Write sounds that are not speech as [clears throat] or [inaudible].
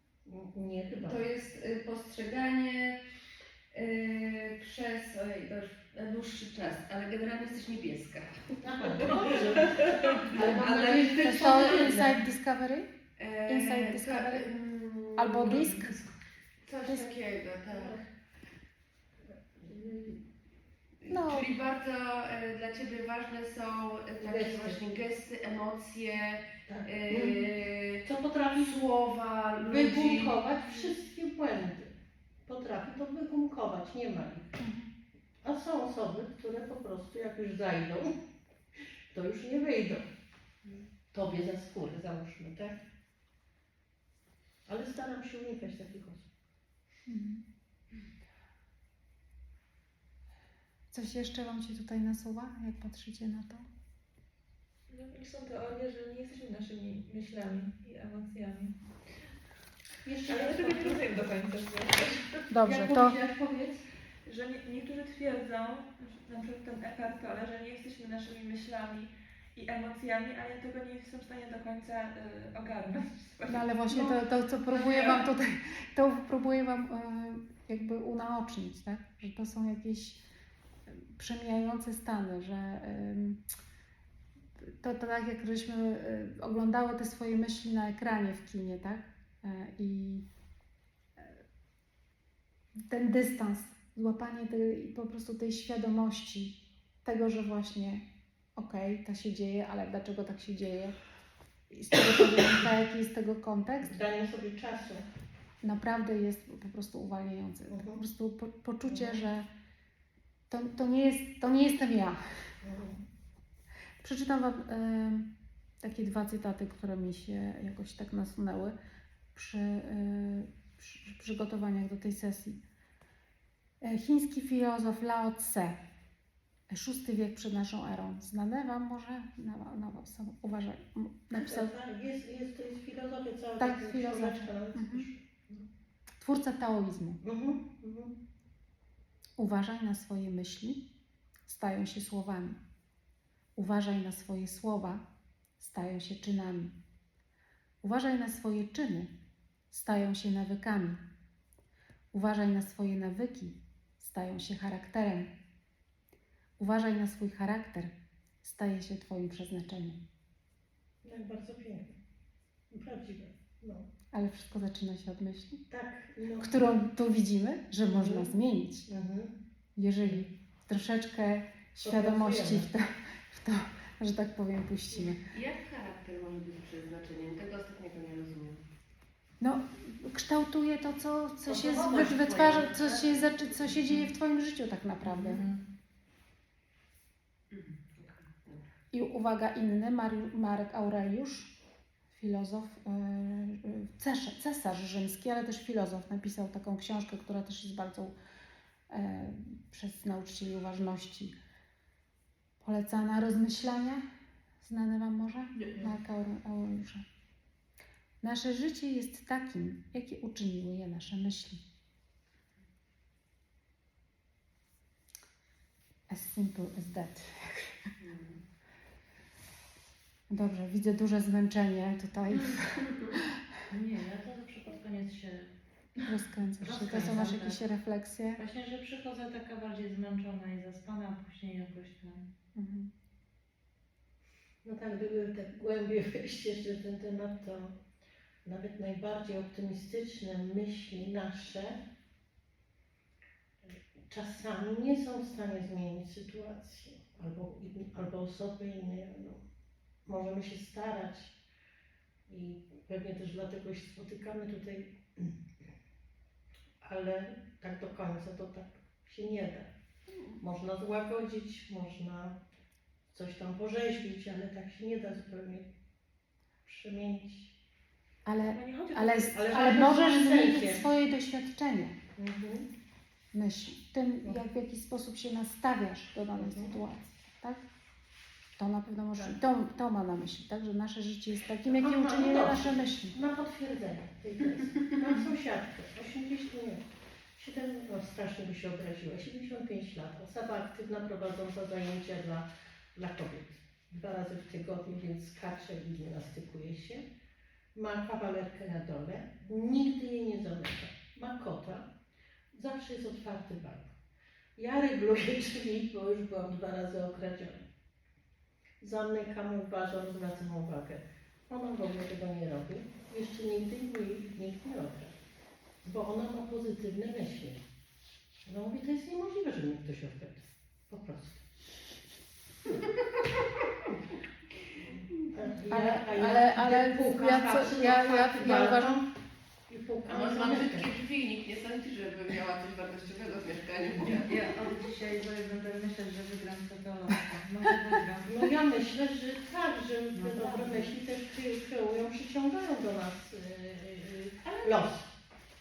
Nie chyba. To jest y, postrzeganie y, przez, ojej, to już na dłuższy czas, ale generalnie jesteś niebieska. Dobrze. [laughs] Ale Ale- że To. Inside Discovery? E, Inside Discovery? mm, Albo disk? Coś Disk. takiego, tak. No. Czyli bardzo e, dla Ciebie ważne są e, takie Gesty. właśnie gesty, emocje, Tak. e, Co potrafi słowa ludzi. wygumkować wszystkie błędy. Potrafi to wygumkować, nie ma ich. A są osoby, które po prostu jak już zajdą, [laughs] to już nie wyjdą. Tobie za skórę załóżmy, tak? Ale staram się unikać takich osób. Coś jeszcze Wam się tutaj nasuwa, jak patrzycie na to? No są teorie, że nie jesteśmy naszymi myślami i emocjami. Jeszcze Ale raz tego nie powiem. rozumiem do końca. Dobrze, Jak to powiedziałaś, powiedz? Że nie, niektórzy twierdzą, że na przykład ten Eckhart Tolle, że nie jesteśmy naszymi myślami i emocjami, a ja tego nie jestem w stanie do końca y, ogarnąć. No ale właśnie to, to co próbuję Wam tutaj, to próbuję Wam e, jakby unaocznić, tak? Że to są jakieś e, przemijające stany, że em, to, to tak jak żeśmy e, oglądały te swoje myśli na ekranie w kinie, tak? E, I e, ten dystans, złapanie tej, po prostu tej świadomości tego, że właśnie okej, to się dzieje, ale dlaczego tak się dzieje? I z tego powodu, [clears throat] jaki jest tego kontekst, Danie sobie czasu. naprawdę jest po prostu uwalniający. Mhm. Po prostu po, poczucie, Mhm. że to, to, nie jest, to nie jestem ja. Mhm. Przeczytam Wam e, takie dwa cytaty, które mi się jakoś tak nasunęły przy, e, przy przy przygotowaniach do tej sesji. E, chiński filozof Lao Tse, VI wiek przed naszą erą. Znane Wam może? Na, na was, uważaj. Napisał Tak, jest, jest, to jest filozofia cała. Tak, nawet. Mhm. twórca taoizmu. Mhm. Mhm. Uważaj na swoje myśli, stają się słowami. Uważaj na swoje słowa, stają się czynami. Uważaj na swoje czyny, stają się nawykami. Uważaj na swoje nawyki, stają się charakterem. Uważaj na swój charakter, staje się Twoim przeznaczeniem. No, bardzo piękne. Prawdziwe. No. Ale wszystko zaczyna się od myśli, Tak. No. którą tu widzimy, że można Mhm. zmienić. Mhm. jeżeli troszeczkę świadomości w to, w to, że tak powiem, puścimy. Jak charakter może być przeznaczeniem? Tego ostatniego nie rozumiem. No, kształtuje to, co, co się wy- wytwarza, co tak? się, co się dzieje w Twoim życiu tak naprawdę. Mhm. I uwaga, inny, Marek Aureliusz, filozof, e, e, cesarz, cesarz rzymski, ale też filozof, napisał taką książkę, która też jest bardzo e, przez nauczycieli uważności polecana. Rozmyślania, znane Wam może? Marka Aure- Aureliusza. Nasze życie jest takim, jakie uczyniły je nasze myśli. As simple as that. [laughs] Dobrze, widzę duże zmęczenie tutaj. [laughs] Nie, ja to zawsze pod koniec się... Rozkręcasz się. To są masz tak. jakieś refleksje? Właśnie, że przychodzę taka bardziej zmęczona i zaspana, a później jakoś tam... Mhm. No tak, gdyby tak głębiej wejść jeszcze w ten temat, to nawet najbardziej optymistyczne myśli nasze czasami nie są w stanie zmienić sytuacji albo, albo osoby innej. No, możemy się starać i pewnie też dlatego się spotykamy tutaj, [clears throat] ale tak do końca to tak się nie da. Można złagodzić, można coś tam porzeźbić, ale tak się nie da zupełnie przemienić. Ale, No ale, ale, Ale możesz zmienić swoje doświadczenie Mhm. myśli, tym jak w jaki sposób się nastawiasz do danej Mhm. sytuacji, tak? To na pewno możesz, Tak. to, to ma na myśli, tak? Że nasze życie jest takim, jakie no dobrze. nasze myśli. Na potwierdzenie tej tezy. Mam sąsiadkę, 80 nie, 7, no strasznie by się obraziła, 75 lat, osoba aktywna prowadząca zajęcia dla, dla kobiet. Dwa razy w tygodniu, więc skacze i gimnastykuje się. Ma kawalerkę na dole, nigdy jej nie zamyka. Ma kota, zawsze jest otwarty bar. Ja reguluję drzwi, bo już byłam dwa razy okradziona. Zamykam, uważam, zwracam uwagę. Ona w ogóle tego nie robi. Jeszcze nigdy nikt, nikt nie okradł. Bo ona ma pozytywne myśli. No mówię, to jest niemożliwe, żeby mi ktoś okradł. Po prostu. [laughs] Ale, ale, ale półka ja, co, ja, ja, ja uważam, A może mam brzydkie drzwi i nikt nie sądzi, żeby miała coś wartościowego w mieszkaniu. Ja, ja od dzisiaj będę myśleć, że wygram wygram. No ja myślę, że tak, że te No dobre tak. myśli też kre- kreują, przyciągają do nas yy, yy, los.